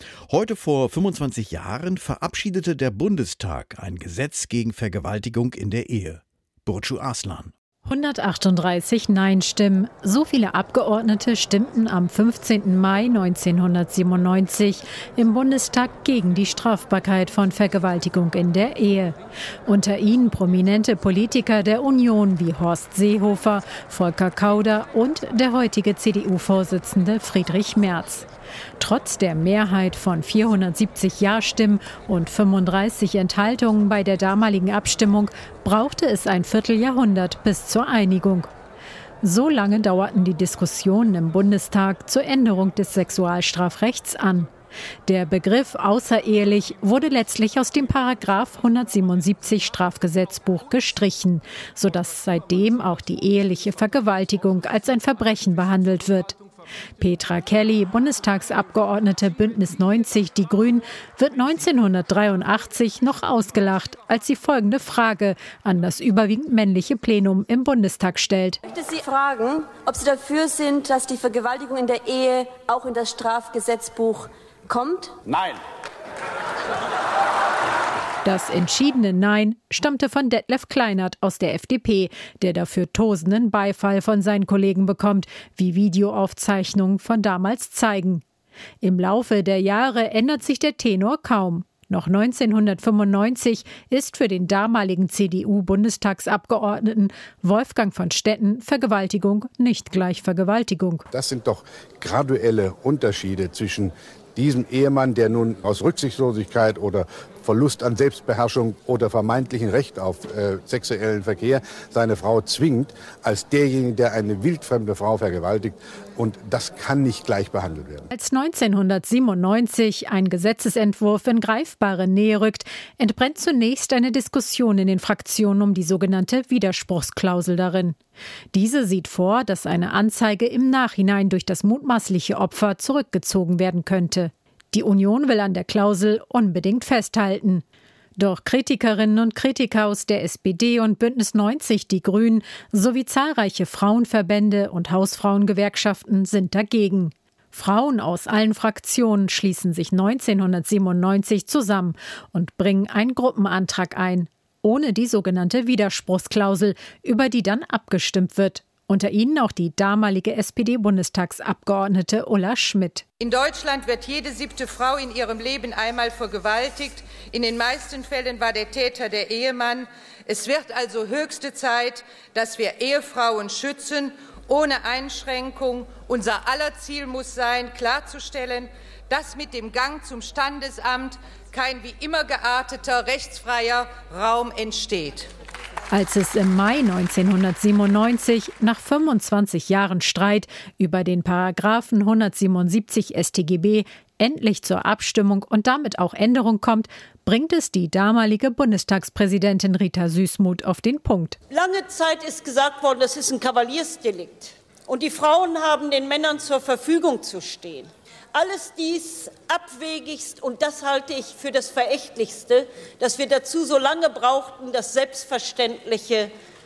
Heute vor 25 Jahren verabschiedete der Bundestag ein Gesetz gegen Vergewaltigung in der Ehe. Burcu Aslan. 138 Nein-Stimmen. So viele Abgeordnete stimmten am 15. Mai 1997 im Bundestag gegen die Strafbarkeit von Vergewaltigung in der Ehe. Unter ihnen prominente Politiker der Union wie Horst Seehofer, Volker Kauder und der heutige CDU-Vorsitzende Friedrich Merz. Trotz der Mehrheit von 470 Ja-Stimmen und 35 Enthaltungen bei der damaligen Abstimmung brauchte es ein Vierteljahrhundert bis zur Einigung. So lange dauerten die Diskussionen im Bundestag zur Änderung des Sexualstrafrechts an. Der Begriff außerehelich wurde letztlich aus dem Paragraph 177 Strafgesetzbuch gestrichen, sodass seitdem auch die eheliche Vergewaltigung als ein Verbrechen behandelt wird. Petra Kelly, Bundestagsabgeordnete Bündnis 90 Die Grünen, wird 1983 noch ausgelacht, als sie folgende Frage an das überwiegend männliche Plenum im Bundestag stellt. Ich möchte Sie fragen, ob Sie dafür sind, dass die Vergewaltigung in der Ehe auch in das Strafgesetzbuch kommt? Nein. Das entschiedene Nein stammte von Detlef Kleinert aus der FDP, der dafür tosenden Beifall von seinen Kollegen bekommt, wie Videoaufzeichnungen von damals zeigen. Im Laufe der Jahre ändert sich der Tenor kaum. Noch 1995 ist für den damaligen CDU-Bundestagsabgeordneten Wolfgang von Stetten Vergewaltigung nicht gleich Vergewaltigung. Das sind doch graduelle Unterschiede zwischen diesem Ehemann, der nun aus Rücksichtslosigkeit oder Verlust an Selbstbeherrschung oder vermeintlichen Recht auf äh, sexuellen Verkehr seine Frau zwingt, als derjenige, der eine wildfremde Frau vergewaltigt. Und das kann nicht gleich behandelt werden. Als 1997 ein Gesetzesentwurf in greifbare Nähe rückt, entbrennt zunächst eine Diskussion in den Fraktionen um die sogenannte Widerspruchsklausel darin. Diese sieht vor, dass eine Anzeige im Nachhinein durch das mutmaßliche Opfer zurückgezogen werden könnte. Die Union will an der Klausel unbedingt festhalten. Doch Kritikerinnen und Kritiker aus der SPD und Bündnis 90, die Grünen, sowie zahlreiche Frauenverbände und Hausfrauengewerkschaften sind dagegen. Frauen aus allen Fraktionen schließen sich 1997 zusammen und bringen einen Gruppenantrag ein, ohne die sogenannte Widerspruchsklausel, über die dann abgestimmt wird. Unter ihnen auch die damalige SPD-Bundestagsabgeordnete Ulla Schmidt. In Deutschland wird jede siebte Frau in ihrem Leben einmal vergewaltigt. In den meisten Fällen war der Täter der Ehemann. Es wird also höchste Zeit, dass wir Ehefrauen schützen, ohne Einschränkung. Unser aller Ziel muss sein, klarzustellen, dass mit dem Gang zum Standesamt kein wie immer gearteter rechtsfreier Raum entsteht. Als es im Mai 1997 nach 25 Jahren Streit über den Paragraphen 177 StGB endlich zur Abstimmung und damit auch Änderung kommt, bringt es die damalige Bundestagspräsidentin Rita Süßmuth auf den Punkt. Lange Zeit ist gesagt worden, das ist ein Kavaliersdelikt. Und die Frauen haben den Männern zur Verfügung zu stehen. Alles dies abwegigst und das halte ich für das Verächtlichste, dass wir dazu so lange brauchten, das Selbstverständliche